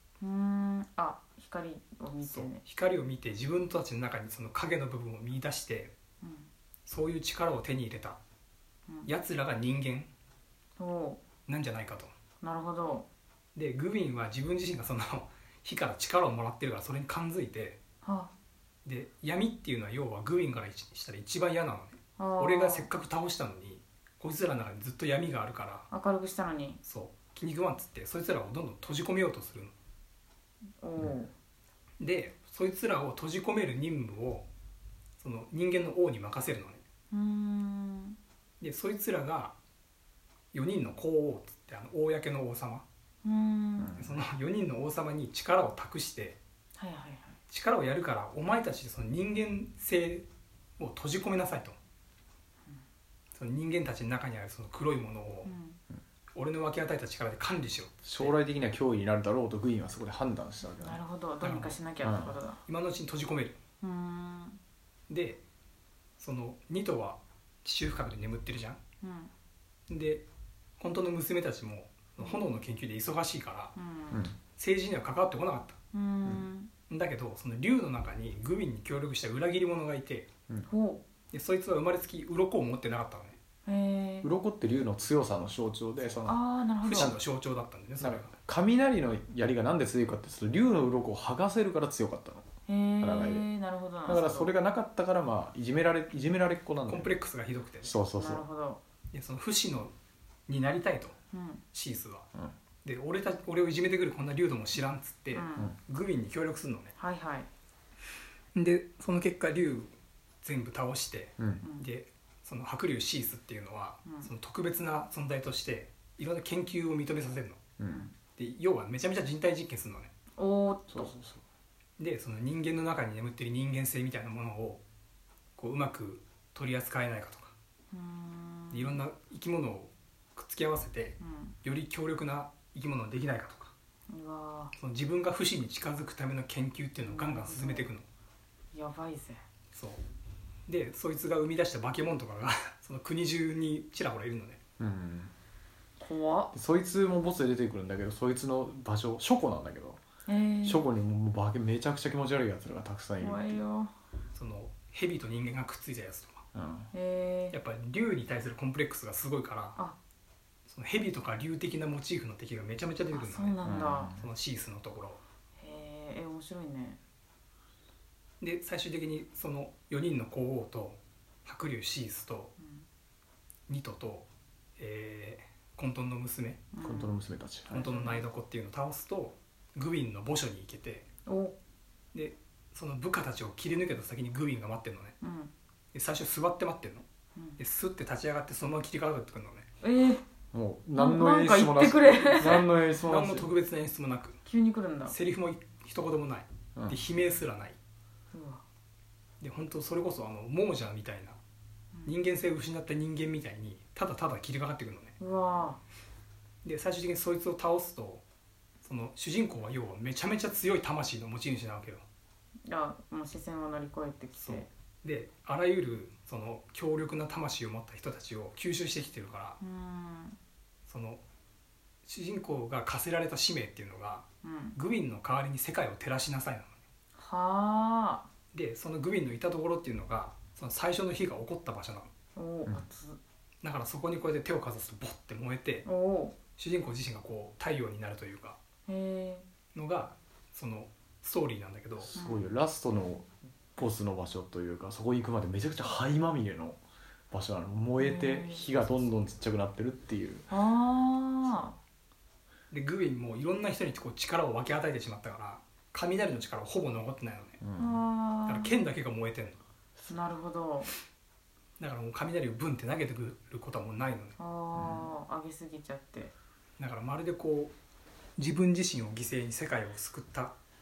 のうーんあ光を見てそうね光を見て自分たちの中にその影の部分を見出してうんそういう力を手に入れたうんやつらが人間おなんじゃないかとーなるほどでグウィンは自分自身がその火から力をもらってるからそれに感づいてはで闇っていうのは要はグウィンからしたら一番嫌なのねああー俺がせっかく倒したのにこいつらの中にずっと闇があるから明るくしたのにそう気に食わんっつってそいつらをどんどん閉じ込めようとするのおおでそいつらを閉じ込める任務をその人間の王に任せるのねうーんでそいつらが4人の皇王っつってあの公の王様うーんはその4人の王様に力を託していはいはい力をやるからお前たちその人間性を閉じ込めなさいとその人間たちの中にあるその黒いものをうん俺の分け与えた力で管理しろ将来的には脅威になるだろうとグイーンはそこで判断したわけだなねるほどどうにかしなきゃってことだ今のうちに閉じ込めるうーんでその2頭は地中深くで眠ってるじゃうんんで本当の娘たちも炎の研究で忙しいからううんん政治には関わってこなかったうーんだけどその竜の中にグビンに協力した裏切り者がいてほでそいつは生まれつき鱗を持ってなかったのねうへえ鱗って竜の強さの象徴でそのああなるほ不ど死の象徴だったんだよねそなれんがか雷の槍がなんで強いかって言うと竜の鱗を剥がせるから強かったのへ抗いえなるほどだからそれががなかったからまあいじめられいじめられっ子なんだコよンプレックスがひどくてねそうそうそなるうほどでその不死のになりたいとうんシースはうんで俺た俺をいじめてくるこんな竜ども知らんっつって、うんグビンに協力するのねはいはいでその結果竜全部倒してうんうんでその白竜シースっていうのは、うんその特別な存在としていろんな研究を認めさせるのうんで要はめちゃめちゃ人体実験するのねおーっそうとそうそうでその人間の中に眠っている人間性みたいなものをこううまく取り扱えないかとかうーんいろんな生き物をくっつき合わせてより強力な生き物にできないかとかうんうわその自分が不死に近づくための研究っていうのをガンガン進めていくのーやばいぜそうでそいつが生み出した化け物とかが その国中にちらほらいるのねうん怖っでそいつもボスで出てくるんだけどそいつの場所書庫なんだけどえー、初後にもう化けめちゃくちゃ気持ち悪いやつらがたくさんいる怖っいていう、よその蛇と人間がくっついたやつとかうんえやっぱり竜に対するコンプレックスがすごいからー、あその蛇とか竜的なモチーフの敵がめちゃめちゃ出てくあるんだそうねなんだそのシースのところへえー、面白いねで最終的にその4人の皇后と白竜シースとうんニトと、えー混沌の娘うん本当の娘たち、はい混沌のナイドコっていうのを倒すとグウィンの墓所に行けておでその部下たちを切り抜けた先にグウィンが待ってるのねうんで最初座って待ってるのうんでスッて立ち上がってそのまま切り替わってくるのねえー、もうな何の演出もなしなんか言ってく何の演出もな何しも特別な演出もなく急に来るんだセリフも一言もないうんで悲鳴すらないうわで本当それこそあの亡者みたいなうん人間性を失った人間みたいにただただ切りかかってくるのねうわで最終的にそいつを倒すとその主人公は要はめちゃめちゃ強い魂の持ち主なわけよーあもう視線を乗り越えてきそうてであらゆるその強力な魂を持った人たちを吸収してきてるからうんその主人公が課せられた使命っていうのがうんグウィンの代わりに世界を照らしなさいなのねはあでそのグウィンのいたところっていうのがその最初の火が起こった場所なのおおうん熱っだからそこにこうやって手をかざすとボッて燃えておお主人公自身がこう太陽になるというかへのがそのストーリーなんだけどすごいよラストのボスの場所というかそこに行くまでめちゃくちゃ灰まみれの場所なの燃えてうん火がどんどんちっちゃくなってるっていうーあでグウィンもいろんな人にこう力を分け与えてしまったから雷の力はほぼ残ってないのねうーんだかあら剣だけが燃えてんのーなるほどだからもう雷をブンって投げてくることはもうないのねああ、上げすぎちゃってだからまるでこう自分自身を犠牲に世界を救った